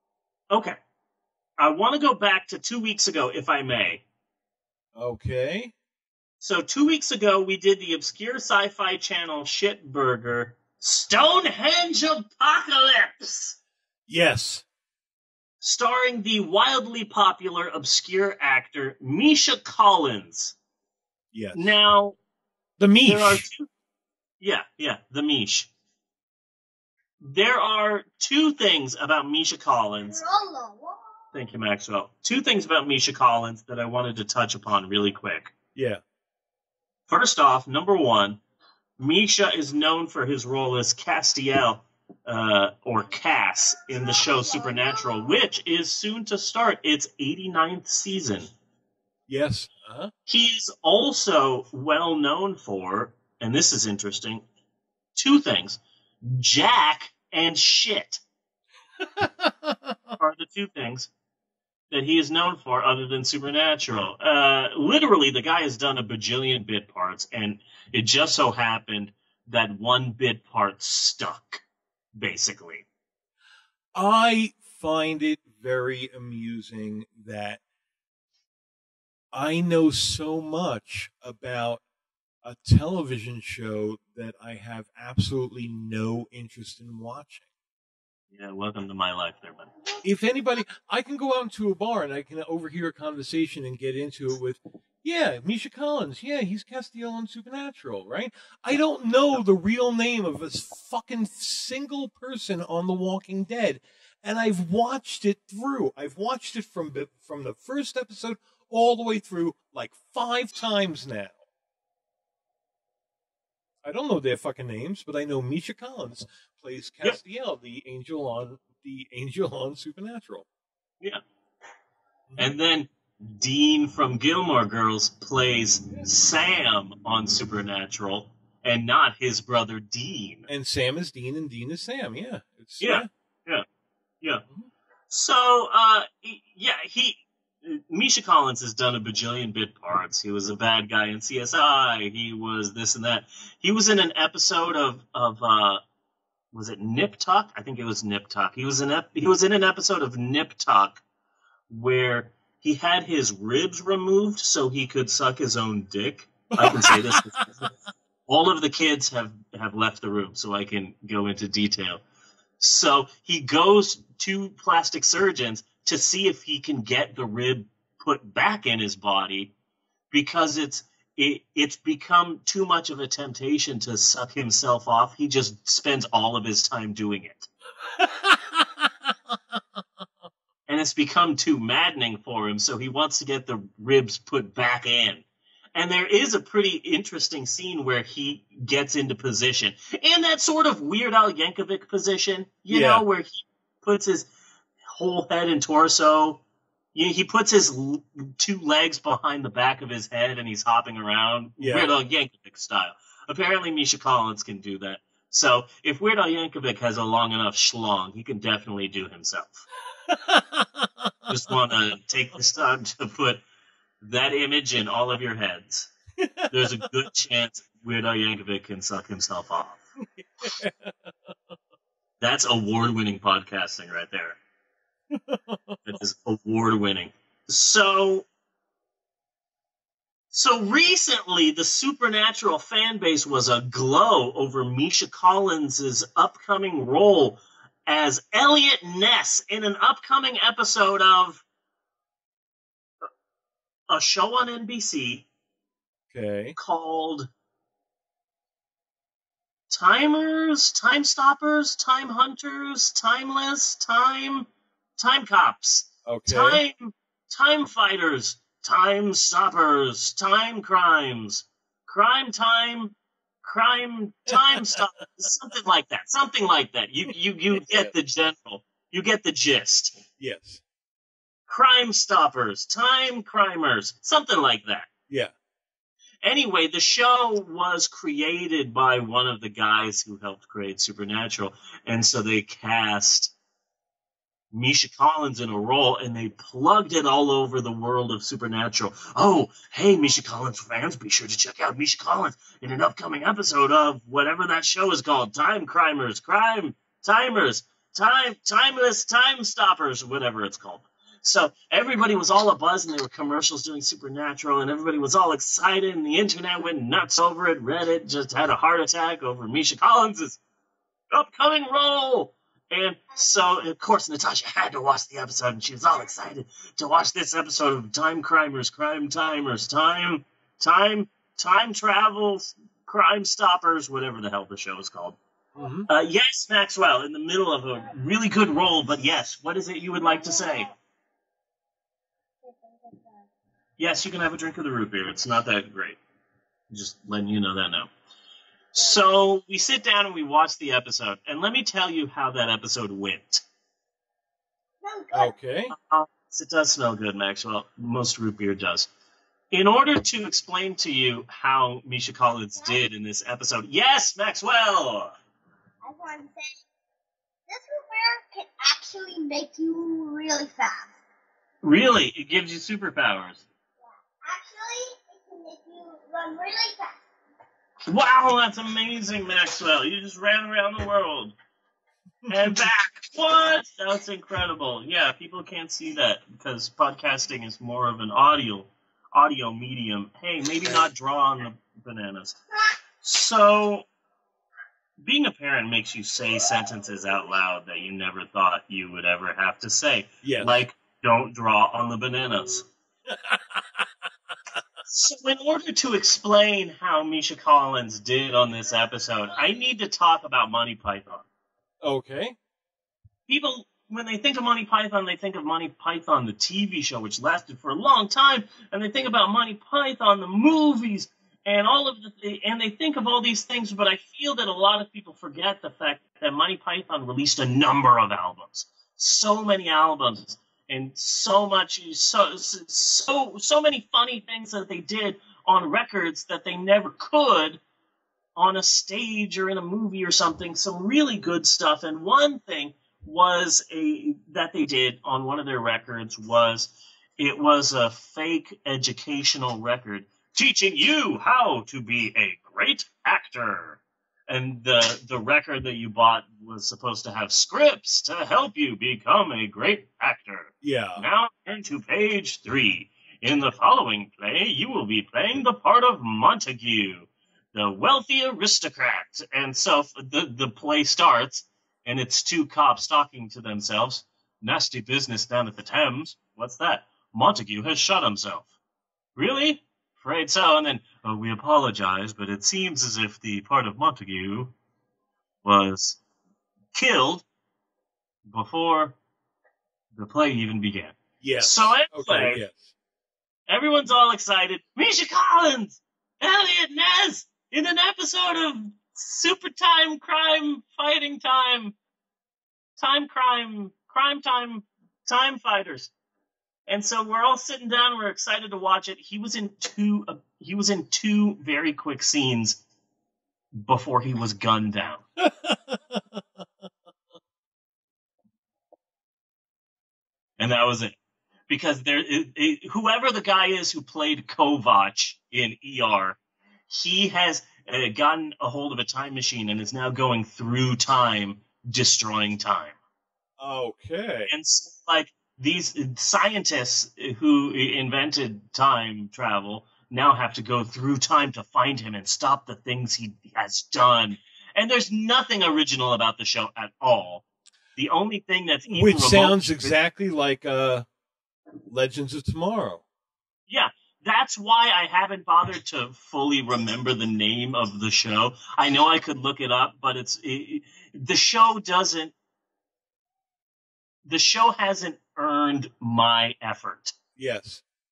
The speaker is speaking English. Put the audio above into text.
okay. I want to go back to two weeks ago, if I may. Okay. So, two weeks ago, we did the obscure sci fi channel Shitburger Stonehenge Apocalypse, Yes. starring the wildly popular obscure actor Misha Collins. Yes. Now, the Mish. two. Yeah, yeah, the Mish. There are two things about Misha Collins. Thank you, Maxwell. Two things about Misha Collins that I wanted to touch upon really quick. Yeah. First off, number one, Misha is known for his role as Castiel, uh, or Cass, in the show Supernatural, which is soon to start its 89th season. Yes. Uh-huh. He's also well known for, and this is interesting, two things Jack and shit are the two things that he is known for other than Supernatural. Uh, literally, the guy has done a bajillion bit parts, and it just so happened that one bit part stuck, basically. I find it very amusing that I know so much about a television show that I have absolutely no interest in watching. Yeah, welcome to my life there, buddy. If anybody, I can go out into a bar and I can overhear a conversation and get into it with, yeah, Misha Collins, yeah, he's Castiel on Supernatural, right? I don't know the real name of this fucking single person on The Walking Dead, and I've watched it through. I've watched it from from the first episode all the way through like five times now. I don't know their fucking names, but I know Misha Collins plays Yep. Castiel, the angel on the angel on Supernatural. Yeah. And then Dean from Gilmore Girls plays Sam on Supernatural, and not his brother Dean. And Sam is Dean, and Dean is Sam. Yeah, it's, Yeah. Yeah. So, uh, yeah, he, Misha Collins has done a bajillion bit parts. He was a bad guy in CSI. He was this and that. He was in an episode of, of, uh, was it Nip Tuck? I think it was Nip Tuck. He was in, ep- he was in an episode of Nip Tuck where he had his ribs removed so he could suck his own dick. I can say this. All of the kids have, have left the room, so I can go into detail. So he goes to plastic surgeons to see if he can get the rib put back in his body because it's it, it's become too much of a temptation to suck himself off. He just spends all of his time doing it. and it's become too maddening for him, so he wants to get the ribs put back in. And there is a pretty interesting scene where he gets into position in that sort of Weird Al Yankovic position, you Yeah. know, where he puts his whole head and torso. He puts his two legs behind the back of his head and he's hopping around, Yeah. Weird Al Yankovic style. Apparently, Misha Collins can do that. So if Weird Al Yankovic has a long enough schlong, he can definitely do himself. Just want to take this time to put that image in all of your heads. There's a good chance Weird Al Yankovic can suck himself off. That's award-winning podcasting right there. That is award-winning. So, so recently, the Supernatural fan base was aglow over Misha Collins' upcoming role as Eliot Ness in an upcoming episode of a show on NBC okay. called Timers, Time Stoppers, Time Hunters, Timeless, Time, Time Cops, Okay. Time, Time Fighters, Time Stoppers, Time Crimes, Crime Time, Crime Time Stoppers, something like that, something like that. You you you get the general, you get the gist. Yes. Crime Stoppers, Time Crimers, something like that. Yeah. Anyway, the show was created by one of the guys who helped create Supernatural, and so they cast Misha Collins in a role, and they plugged it all over the world of Supernatural. Oh, hey, Misha Collins fans, be sure to check out Misha Collins in an upcoming episode of whatever that show is called, Time Crimers, Crime Timers. time, timeless time stoppers, whatever it's called. So everybody was all abuzz, and there were commercials doing Supernatural, and everybody was all excited, and the internet went nuts over it. Reddit just had a heart attack over Misha Collins' upcoming role. And so, of course, Natasha had to watch the episode, and she was all excited to watch this episode of Time Crimers, Crime Timers, Time, Time, Time Travels, Crime Stoppers, whatever the hell the show is called. Mhm. Uh, yes, Maxwell, in the middle of a really good role, but yes, what is it you would like to say? Yes, you can have a drink of the root beer. It's not that great. Just letting you know that now. So we sit down and we watch the episode, and let me tell you how that episode went. Okay. Uh, it does smell good, Maxwell. Most root beer does. In order to explain to you how Misha Collins did in this episode, yes, Maxwell. I want to say this root beer can actually make you really fast. Really, it gives you superpowers. Yeah, actually, it can make you run really fast. Wow, that's amazing, Maxwell. You just ran around the world and back. What? That's incredible. Yeah, people can't see that because podcasting is more of an audio audio medium. Hey, maybe not draw on the bananas. So, being a parent makes you say sentences out loud that you never thought you would ever have to say. Yes. Like, don't draw on the bananas. so, in order to explain how Misha Collins did on this episode, I need to talk about Monty Python. okay. People, when they think of Monty Python, they think of Monty Python, the TV show, which lasted for a long time, and they think about Monty Python, the movies, and all of the, and they think of all these things, but I feel that a lot of people forget the fact that Monty Python released a number of albums, so many albums, and so much, so so so many funny things that they did on records that they never could on a stage or in a movie or something. Some really good stuff, and one thing was a that they did on one of their records was it was a fake educational record teaching you how to be a great actor. And the the record that you bought was supposed to have scripts to help you become a great actor. Yeah. Now turn to page three. In the following play, you will be playing the part of Montague, the wealthy aristocrat. And so the, the play starts, and it's two cops talking to themselves. Nasty business down at the Thames. What's that? Montague has shot himself. Really? Afraid so. And then, oh, we apologize, but it seems as if the part of Montague was killed before the play even began. Yes. So anyway, okay. Yes. everyone's all excited. Misha Collins, Eliot Ness in an episode of Super Time Crime Fighting Time, Time Crime, Crime Time, Time Fighters. And so we're all sitting down. We're excited to watch it. He was in two. Uh, he was in two very quick scenes before he was gunned down. and that was it. Because there, it, it, whoever the guy is who played Kovac in ER, he has uh, gotten a hold of a time machine and is now going through time, destroying time. okay. And so, like these scientists who invented time travel now have to go through time to find him and stop the things he has done. And there's nothing original about the show at all. The only thing that's even Which sounds exactly like uh, Legends of Tomorrow. Yeah, that's why I haven't bothered to fully remember the name of the show. I know I could look it up, but it's it, the show doesn't. The show hasn't earned my effort. Yes.